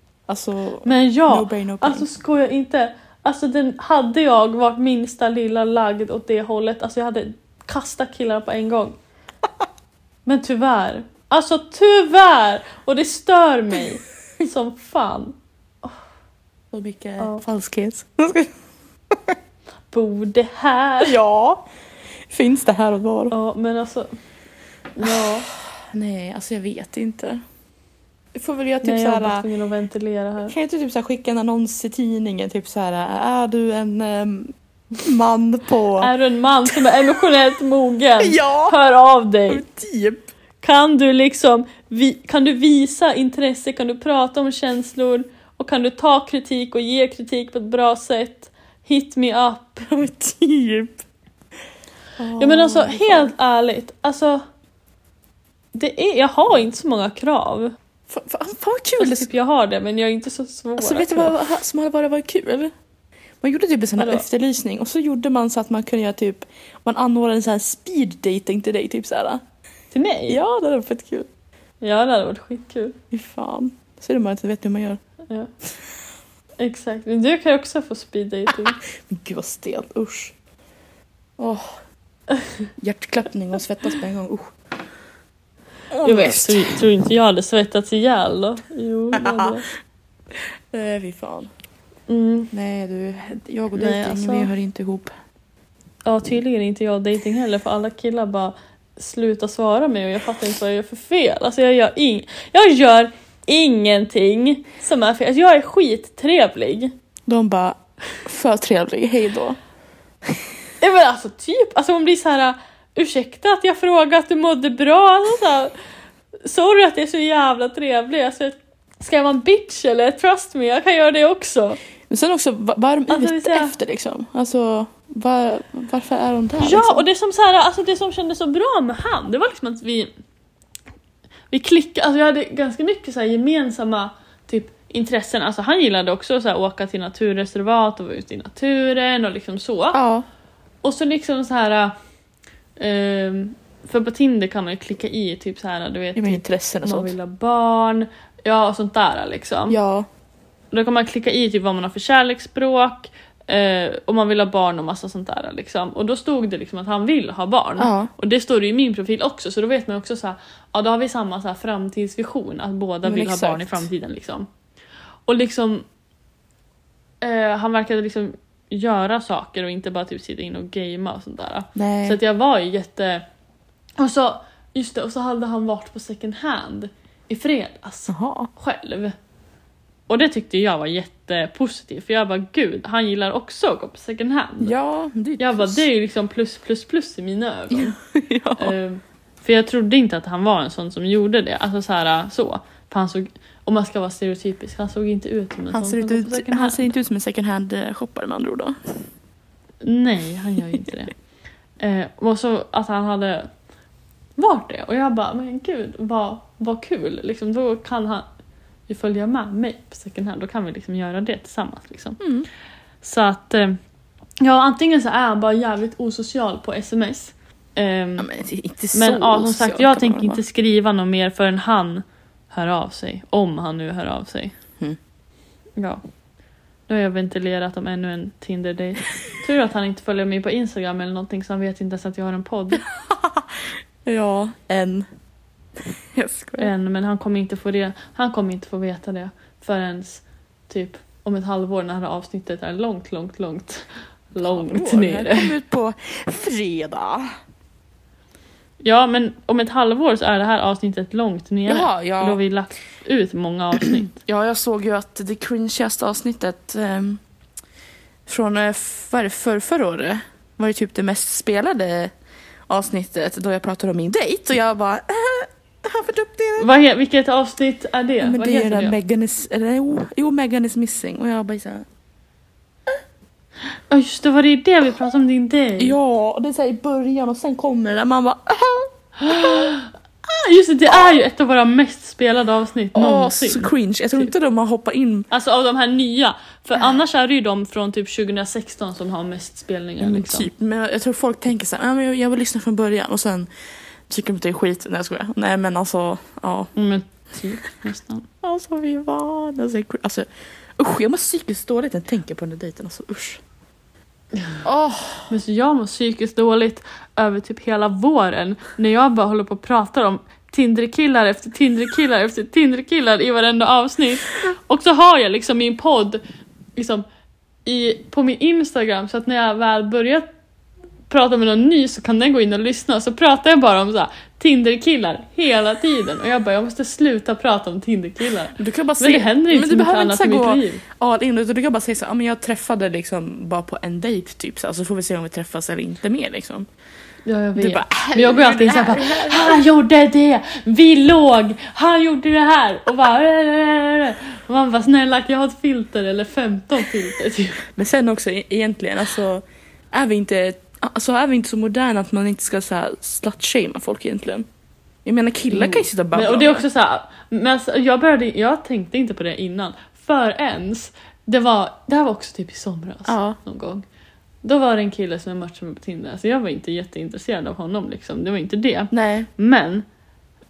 Alltså, Men ja. no brain, no pain. Alltså skoja inte. Alltså den, hade jag varit minsta lilla lagd åt det hållet, alltså jag hade kastat killarna på en gång. Men tyvärr. Alltså tyvärr! Och det stör mig som fan. Så mycket Ja. falskhet. Bor det här? Ja! Finns det här och var? Ja men alltså. Ja. Nej, alltså jag vet inte. Vi får väl göra typ Nej, jag så var bara här... tvungen att ventilera här. Kan jag inte typ så här skicka en annons i tidningen? Typ så här, är du en ehm, man på... Är du en man som är emotionellt mogen? ja! Hör av dig! Typ. Kan du liksom vi, kan du visa intresse, kan du prata om känslor och kan du ta kritik och ge kritik på ett bra sätt? Hit me up. typ. Ja men alltså helt ärligt, alltså det är, jag har inte så många krav. Fan fan, fan vad kul det Alltså, typ jag har det men jag är inte så svår. Alltså vet du vad vad som hade bara varit kul? Man gjorde typ en sån här Vadå? efterlysning och så gjorde man så att man kunde göra typ, man anordnade en sån här speed dating till dig typ såhär. Till mig? Ja. Ja det hade varit fett kul. ja det hade varit skitkul. Fy fan. Så är det man inte vet hur man gör. Ja. Exakt, men du kan ju också få speed dating. Men gud vad stelt, usch. Åh. Hjärtklappning och svettas på en gång, usch. Åh, Jag vet, visst. tror, tror inte jag hade svettats ihjäl då? Jo, det hade jag. Nej fy fan. mm. Nej du, jag och Eh, Nej, dejting alltså. vi hör inte ihop. Ja, tydligen inte jag dating heller för alla killar bara slutar svara mig och jag fattar inte vad jag gör för fel. Alltså jag gör, ing- jag gör ingenting som är fel. Alltså, jag är skittrevlig. De bara, för trevlig, hej då. Ja, men alltså typ, alltså man blir så här ursäkta att jag frågade att du mådde bra. Alltså, så här, Sorry att jag är så jävla trevlig. Alltså, ska jag vara en bitch eller? Trust me, jag kan göra det också. Men sen också, va- vad är de Alltså, det är ute så här- efter liksom? Alltså, var, varför är de där? Ja, liksom? och det som, så här, alltså det som kändes så bra med han, det var liksom att vi vi klickade, alltså jag hade ganska mycket så här gemensamma typ, intressen. Alltså han gillade också att så här, åka till naturreservat och vara ute i naturen och liksom så. Ja, Och så liksom så här... ehm, för på Tinder kan man ju klicka i typ så här, du vet, det med typ, intressen och om man sånt. vill ha barn, ja och sånt där liksom. Ja, Då kan man klicka i typ vad man har för kärleksspråk, eh, om man vill ha barn och massa sånt där. Liksom. Och då stod det liksom att han vill ha barn. ja, Och det står det ju i min profil också så då vet man också så här, ja då har vi samma så här framtidsvision att båda Men vill ha Mm, exakt. barn i framtiden liksom. Och liksom eh, han verkade liksom göra saker och inte bara typ sitta in och gamea och sånt där. nej. Så att jag var ju jätte... Och så, just det, och så hade han varit på second hand i fredags Jaha. själv. Och det tyckte jag var jättepositivt för jag bara gud, han gillar också att gå på second hand. Ja, men det är Jag bara det är ju liksom plus plus plus i mina ögon. ja. Eh, För jag trodde inte att han var en sån som gjorde det. Alltså så här, så. För han såg, om man ska vara stereotypisk, han såg inte ut som en Han sån ser, som inte går på ut, second han hand. ser inte ut som en second hand-shoppare med andra ord. Då. Nej, han gör ju inte det. Eh, och så att han hade varit det. Och jag bara, men gud vad, vad kul. Liksom, då kan han ju följa med mig på second hand. Då kan vi liksom göra det tillsammans. Liksom. Mm. Så att, eh, ja antingen så är han bara jävligt osocial på sms. ehm, Ja, men det är inte Men så ja, som sagt, socialt jag kan tänker man vara. inte skriva något mer förrän han hör av sig. Om han nu hör av sig. Mm. Ja. Nu har jag ventilerat om ännu en tinder date Tur att han inte följer mig på Instagram eller någonting så han vet inte ens att jag har en podd Ja, en. Jag skojar. än. Men han kommer inte få, det. Han kommer inte få veta det förrän typ om ett halvår när det här avsnittet är långt, långt, långt, långt Vår, nere. Den kom ut på fredag. Ja, men om ett halvår så är det här avsnittet långt nere. Jaha, För Då har ja. vi lagt ut många avsnitt. ja, jag såg ju att det cringigaste avsnittet ehm, från eh, vad är det, för, förra året var ju typ det mest spelade avsnittet då jag pratade om min dejt och jag bara äh, har fått upp det. Vad he- vilket avsnitt är det? Ja, men Mm. Vad det är ju heter den det? Megan is, eller, jo, jo, Megan is missing och jag bara så här, Ja just det, var det det vi pratade om din dejt? Ja, och det är så här i början och sen kommer det där man bara Ah, Just det, det är ju ett av våra mest spelade avsnitt Åh, någonsin. så cringe. Jag tror Typ. inte de har hoppat in. Alltså av de här nya. Äh. För annars är det ju de från typ 2016 som har mest spelningar. Mm, Liksom. Typ. Men jag tror folk tänker så här, "Ah, men jag- jag vill lyssna från början och sen tycker de att det är skit. Nej jag skojar. Nej men alltså, ja. Mm, men typ nästan. Alltså vi var... Alltså, jag- alltså, usch, jag mår psykiskt dåligt när jag tänker på den där dejten. Alltså usch. Åh, Men så jag mår psykiskt dåligt över typ hela våren när jag bara håller på och pratar om Tinderkillar efter Tinderkillar efter Tinderkillar i varenda avsnitt. Och så har jag liksom min podd liksom, i, på min Instagram så att när jag väl börjar prata med någon ny så kan den gå in och lyssna så pratar jag bara om så här, Tinderkillar hela tiden och jag bara jag måste sluta prata om Tinderkillar. du kan bara Men det säga... händer typ men inte du så mycket behöver inte annat så i här mitt gå- liv. all in, utan du kan bara säga så här, "Ah, men jag träffade liksom bara på en dejt typ så, här, så får vi se om vi träffas eller inte mer liksom. Ja, jag Du vet. bara, Men jag går alltid in såhär bara, han gjorde det, vi låg, han gjorde det här och bara och man bara snälla kan jag ha ett filter eller 15 filter typ. Men sen också e- egentligen, alltså är vi inte, alltså, är vi inte så moderna att man inte ska så här slutshamea folk egentligen? Jag menar killar kan ju sitta Mm. och babbla Men, och om det är också såhär, men alltså, jag, började, jag tänkte inte på det innan förrän det var, det här var också typ i somras Ja. någon gång. Då var det en kille som jag matchade med på Tinder, alltså jag var inte jätteintresserad av honom liksom, det var inte det. Nej. Men